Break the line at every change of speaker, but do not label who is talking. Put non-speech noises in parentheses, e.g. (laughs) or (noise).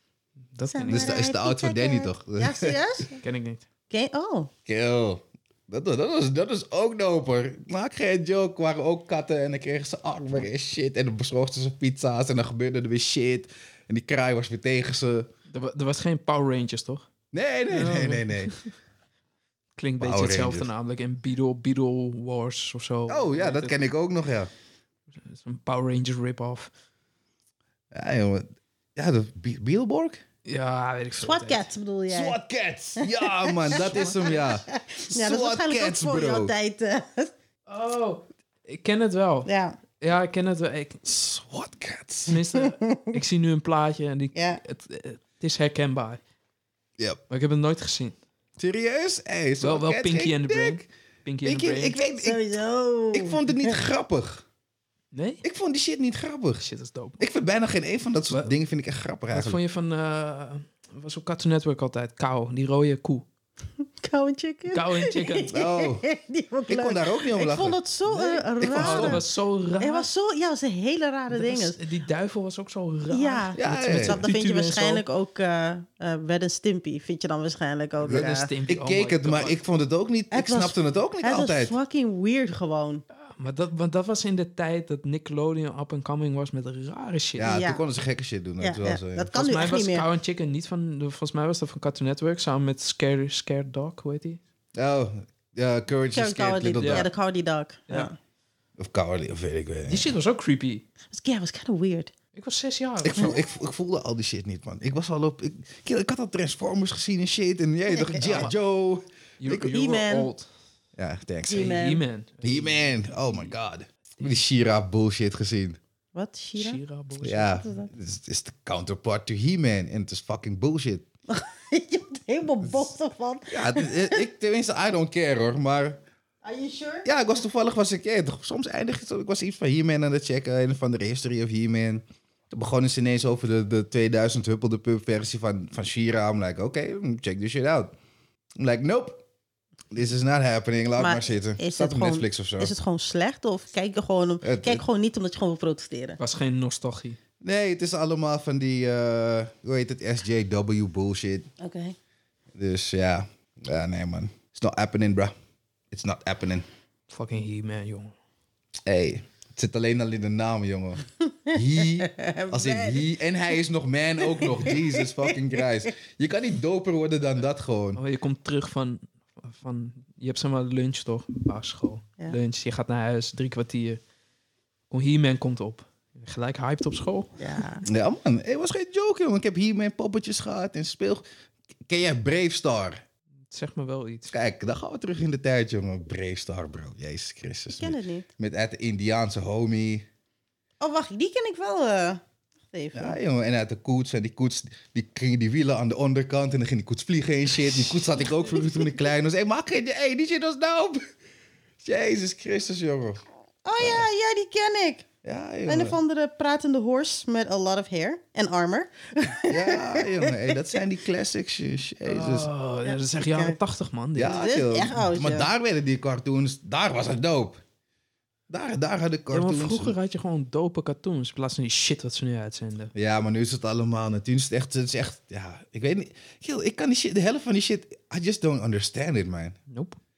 Dat ken ik,
Samurai
niet.
Dus dat is de oud van
Pizza
Danny,
Cat.
toch?
Ja,
(laughs)
serieus?
ken ik niet.
Oké, oh.
Kill. Dat, was- dat, was, dat is ook doper. Maak geen joke. Waren ook katten en dan kregen ze armen en shit. En dan bezorgden ze pizza's en dan gebeurde er weer shit. En die kraai was weer tegen ze.
Er, wa- er was geen Power Rangers, toch?
Nee, nee,
Ja,
Oh.
nee,
maar-
nee, nee.
Klinkt een beetje
Power
hetzelfde
Rangers.
namelijk. En Beetle, Beetle Wars of zo.
Oh ja, dat ken ik ook nog, ja.
is een Power Rangers rip-off.
Ja, jongen. Ja, de Be- Beetleborg?
Ja, weet ik veel.
SWAT Cat bedoel jij?
SWAT Cats. Ja, man, dat is hem, ja.
ja, dat is
SWAT
waarschijnlijk
Cats,
ook voor jouw
bro.
tijd. eh, (laughs)
Oh, ik ken het wel.
ja.
Ja, ik ken het wel. Ik,
SWAT Cats.
tenminste, ik zie nu een plaatje en die,
Ja.
het, het is herkenbaar.
Ja.
Maar ik heb het nooit gezien.
Serieus? Hey,
Wel,
SWAT
wel
Cats,
Pinky
geen
and the Brain.
dik.
Pinky and
Pinky,
the Brain.
ik weet... Ik,
Sowieso.
ik vond het niet grappig.
Nee?
Ik vond die shit niet grappig.
Shit, dat is dope.
Ik vind bijna geen een van dat soort
Wat?
dingen vind ik echt grappig
Wat
eigenlijk.
vond je van... eh was op Cartoon Network altijd. Kou, die rode koe.
Cow and Chicken.
Kou en chicken.
Oh,
(laughs) Die vond
ik
leuk.
kon daar ook niet om
Ik
lachen.
vond het zo eh, raar.
vond het
Oh, dat was zo raar.
Het was zo, ja, het was een hele rare
Dat
dingen.
was- die duivel was ook zo
Ja.
raar.
Ja,
Met-
ja,
met
ja.
zo'n
Dat vind
tutu
je
en zo.
waarschijnlijk ook eh eh Red and Stimpy. Vind je dan waarschijnlijk ook.
Ren en
eh,
Stimpy,
dus Ik
oh
keek
my
het, maar
God.
ik vond het ook niet...
Het
ik
was-
snapte het ook niet
Het was
altijd.
fucking weird gewoon.
Maar dat, want dat was in de tijd dat Nickelodeon up and coming was met rare shit.
Ja,
Ja.
toen konden ze gekke shit doen.
Ja,
dat eh, is wel
ja,
zo, ja.
Dat kan nu
Volgens mij
echt niet
was
meer.
Cow and Chicken niet van... Volgens mij was dat van Cartoon Network samen met Scared, Scared Dog, hoe heet die?
Oh, ja, Courage the
Cow-
Scared
Cowardly
Little
Dog. Ja,
Dog.
de Cowardly Dog. Ja.
Ja.
Of Cowardly, of weet ik weet
Die
niet.
shit was ook creepy.
Dus Ja, was kind of weird.
Ik was zes jaar.
Ik, voel, ik, voel- ik voelde al die shit niet, man. Ik was al op... Ik, ik- ik had al Transformers gezien en shit. En jij dacht, ja, Joe.
You,
ik-
you were
He-Man.
old.
Ja, thanks.
Die- He-Man.
He-Man.
He-Man. Oh my god. Ik heb die Shira bullshit gezien.
Wat, Shira?
Shira, bullshit.
Ja, het is- het is de counterpart to He-Man. En het is fucking bullshit.
(laughs) je wordt helemaal bot van.
Ja, het
(laughs)
is- ik, tenminste, I don't care hoor. Maar
Are you sure?
ja, ik was toevallig, was ik, ja, toch, soms eindig ik, ik was iets van He-Man aan het checken. En van de history of He-Man. Toen begonnen ze ineens over de, de 2000 Huppel de Pup versie van, van She-Ra. I'm like, oké, check this shit out. I'm like, nope. This is not happening. Laat maar, zitten.
Is
Staat
het
op
gewoon,
Netflix of zo.
Is het gewoon slecht of kijk je gewoon, om-
Het-
kijk gewoon niet omdat je gewoon wil protesteren?
was geen nostalgie.
Nee, het is allemaal van die, eh, hoe heet het, SJW bullshit.
Oké.
Dus ja, ja nee man. It's not happening, bruh. It's not happening.
Fucking He-Man, jongen.
Hey, het zit alleen al in de naam, jongen.
(laughs)
He, als in
Man.
he. En hij is nog man ook nog.
(laughs)
Jesus fucking Christ. Je kan niet doper worden dan dat gewoon.
Oh, je komt terug van, van... Je hebt zeg maar lunch, toch? Basisschool.
Ja.
Lunch, je gaat naar huis, drie kwartier. Kom, He-Man komt op. Gelijk hyped op school.
Ja.
Ja man, het was geen joke, jongen. Ik heb hier mijn poppetjes gehad en speel... Ken jij Brave Star?
Zeg me wel iets.
Kijk, dan gaan we terug in de tijd, jongen. Brave Star, bro. Jezus Christus.
Ik ken het niet.
Met uit de Indiaanse homie.
Oh, wacht, die ken ik wel. eh. wacht even.
Ja, jongen, en uit de koets. En die koets, die ging die wielen aan de onderkant. En dan ging die koets vliegen en shit. Die koets had ik ook vroeger toen ik klein was. Hé, hey, maak geen... Hé, die shit was dope. Jezus Christus, jongen.
Oh ja, ja, die ken ik.
Ja,
Een of
jongen.
andere pratende horse met a lot of hair en armor.
Ja, jongen. Hey, dat zijn die classics, jezus.
Oh, ja, dat is echt jaren tachtig, man. dit.
Ja,
dit is
joh.
echt oud,
Maar
ja.
daar werden die cartoons... Daar was het dope. Daar, daar hadden
Ja, maar
cartoons...
vroeger had je gewoon dope cartoons. In plaats van die shit wat ze nu uitzenden.
Ja, maar nu is het allemaal natuurlijk. Het is echt, het is echt ja, ik weet niet. Gil, ik kan die shit, de helft van die shit, I just don't understand it, man.
Nope.